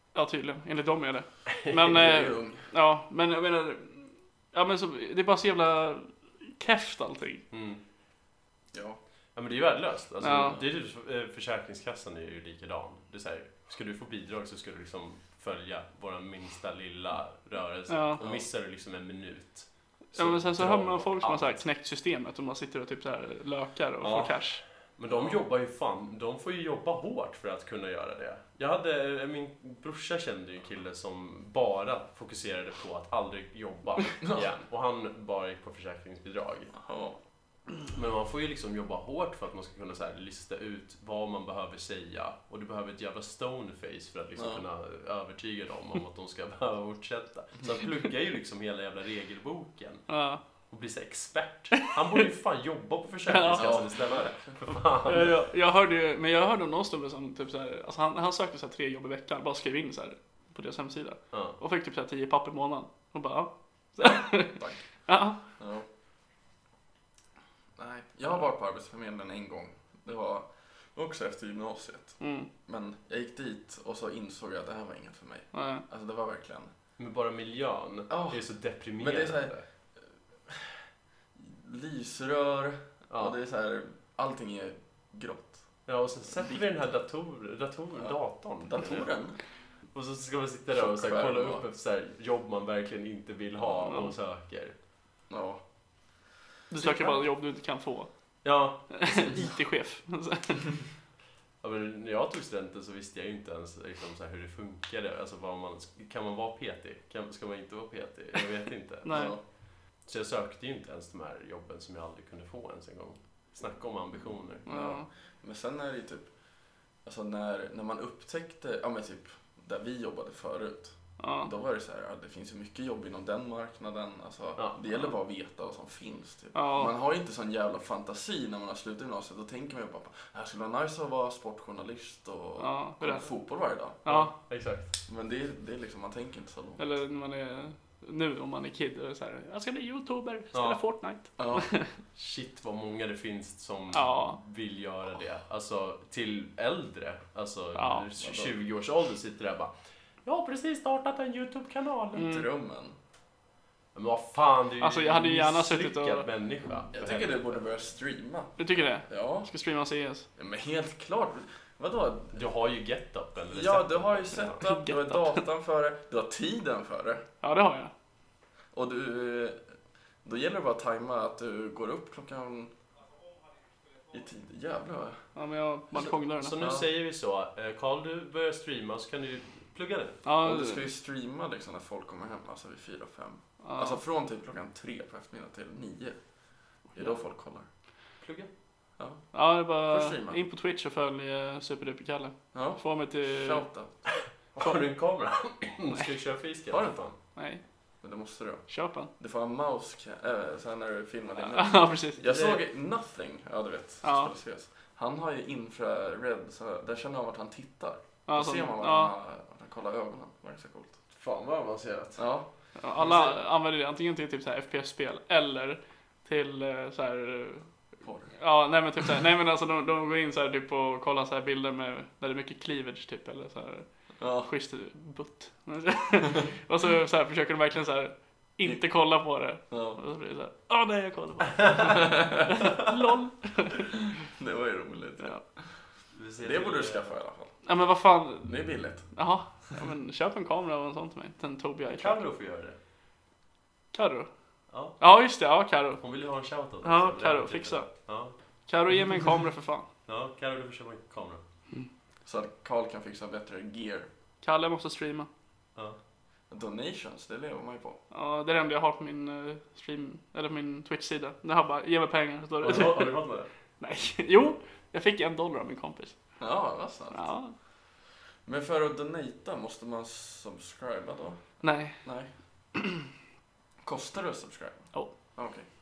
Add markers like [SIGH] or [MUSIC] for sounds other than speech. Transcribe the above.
Ja, tydligen. Enligt [LAUGHS] dem är det. Men, Det är eh, ung. ja, men jag menar, ja men så, det är bara så jävla keft allting. Mm. Ja. Ja men det är ju värdelöst. Alltså, Ja. det är ju- eh, försäkringskassan är ju likadan. Det är så här, ska du få bidrag så ska du liksom följa vår minsta lilla rörelse. Ja. Och missar du liksom en minut. Ja, men sen så hör drar man folk som har allt. så här knäckt systemet och man sitter och typ så här lökar och Ja. får cash. Men de jobbar ju fan, de får ju jobba hårt för att kunna göra det. Jag hade, eh, min brorsa kände ju en kille som bara fokuserade på att aldrig jobba [LAUGHS] igen. Och han bara gick på försäkringsbidrag. Ja. Men man får ju liksom jobba hårt för att man ska kunna så här lista ut vad man behöver säga. Och du behöver ett jävla stoneface för att liksom Ja. kunna övertyga dem om att de ska [LAUGHS] behöva fortsätta. Så han pluggar ju liksom hela jävla regelboken Ja. och blir så expert. Han borde ju fan jobba på Försäkringskassan Ja. istället. För fan. Jag, jag, jag hörde ju, men jag hörde om någon snubbe som typ så här, alltså han, han sökte så här tre jobb i veckan, bara skrev in så här på deras hemsida. Ja. Och fick typ så här tio papper i månaden. Och bara, ja. Tack. [LAUGHS] ja. Ja. Nej, jag har varit på Arbetsförmedlingen en gång. Det var också efter gymnasiet. Mm. Men jag gick dit och så insåg jag att det här var inget för mig. Ja. Alltså det var verkligen... Men bara miljön Ja. är ju så deprimerande. Men det är så här- Lysrör och ja. det är så här, allting är grått. ja, och sen sätter vi den här dator, dator, Ja. datorn. [LAUGHS] Datoren? Och så ska man sitta där och så här, Chockskärm, kolla va? upp efter så här, jobb man verkligen inte vill ha Ja. och söker. Ja. Du söker bara jobb du inte kan få. Ja, [LAUGHS] [LAUGHS] IT-chef. ja, men när jag tog studenten så visste jag ju inte ens liksom, så här, hur det funkade. Alltså, vad man, kan man vara PT? Kan, ska man inte vara PT? Jag vet inte. [LAUGHS] Nej. Ja. Så jag sökte ju inte ens de här jobben som jag aldrig kunde få ens en gång. Snacka om ambitioner. Ja. Men sen är det ju typ, alltså när, när man upptäckte, ja men typ där vi jobbade förut. Ja. Då var det så här, ja, det finns ju mycket jobb inom den marknaden. Alltså, Ja. Det gäller bara att veta vad som finns. Typ. Ja. Man har ju inte sån jävla fantasi när man har slutat gymnasiet. Då tänker man ju bara, här skulle vara nice att vara sportjournalist och Ja, det är kolla på det. fotboll varje dag. Ja, Exakt. Men det, är- det är liksom, man tänker inte så långt. eller när man är nu om man är kid, är det så här, jag ska bli youtuber, spela Ja. Fortnite. [LAUGHS] Ja, Shit vad många det finns som Ja. vill göra det. Alltså till äldre, alltså Ja. 20 års ålder sitter där och bara Jag har precis startat en YouTube-kanal. Mm. drömmen. Men vad fan, du är ju Alltså, jag hade ju gärna suttit och- misslyckad människa. Jag tycker du borde börja streama. Du tycker det? Ja, Jag ska streama CS. Ja, men helt klart. Vadå? Du har ju getupen. eller Ja, setupen. du har ju setup, du har Get datan för det, du har tiden för det. Ja, det har jag. Och du, då gäller det bara att tajma att du går upp klockan i tid. Jävlar. Ja, men jag har balkongdörrarna. Så nu Ja. säger vi så. eh, Karl, du börjar streama så kan du ju plugga det. Ja, Och du ska ju streama liksom när folk kommer hem, alltså vid fyra och fem. ja. Alltså från typ klockan tre på eftermiddagen till nio. Det är då folk kollar. Plugga. ja, det är Först streama. bara in på Twitch och följ eh, Superduper-Kalle. Ja, Få mig till... shoutout. Har du en kamera? [CLEARS THROAT] Ska du köra fiskar? Har du inte? Nej, Men det måste du. köp en. Du får ha mouse äh, sen när du [LAUGHS] filmar din Ja, precis. Jag Det- såg Nothing, ja du vet, som Ja. skulle ses. Han har ju infrared, så där känner han vart han tittar. Ja, Då sån- ser man vart ja. han, har- vart han kollar ögonen. Det verkar så coolt. Fan vad avancerat. Ja, Ja, Alla använder det antingen till typ så här FPS-spel eller till eh, så här... eh, porr. Ja, nej men typ så här, nej men alltså de, de går in så här typ och kollar så här bilder med, där det är mycket cleavage typ eller så här Ja. schysst butt. [LAUGHS] och så, så här försöker de verkligen så här inte kolla på det. [LAUGHS] ja. Och så blir det så här, ah nej jag kollar på [LAUGHS] det. LOL. Det var ju roligt. Ja. Det borde du eh, skaffa i alla fall. ja men vad fan, Det är billigt. jaha. Ja, men köp en kamera och en sån till mig. Till en Tobii iCloud. Carro får göra det. Carro? Ja. Ja just det, ja Carro. Hon vill ju ha en shoutout. Ja, också. Carro, fixa. Ja, Carro ge mig en kamera för fan. ja Carro du får köpa en kamera. Så att Carl kan fixa bättre gear. Kalle måste streama. Ja. Donations, det lever man ju på. Ja, det är det enda jag har på min eh, stream, eller på min Twitch-sida. Det här bara, ge mig pengar. Står Har, du, har du det. fått några? Nej, [LAUGHS] jo, jag fick en dollar av min kompis. Ja, vad snällt. Ja, Men för att donata måste man subscriba då? nej, Nej. [CLEARS THROAT] Kostar det att subscribe? Ja. Okej.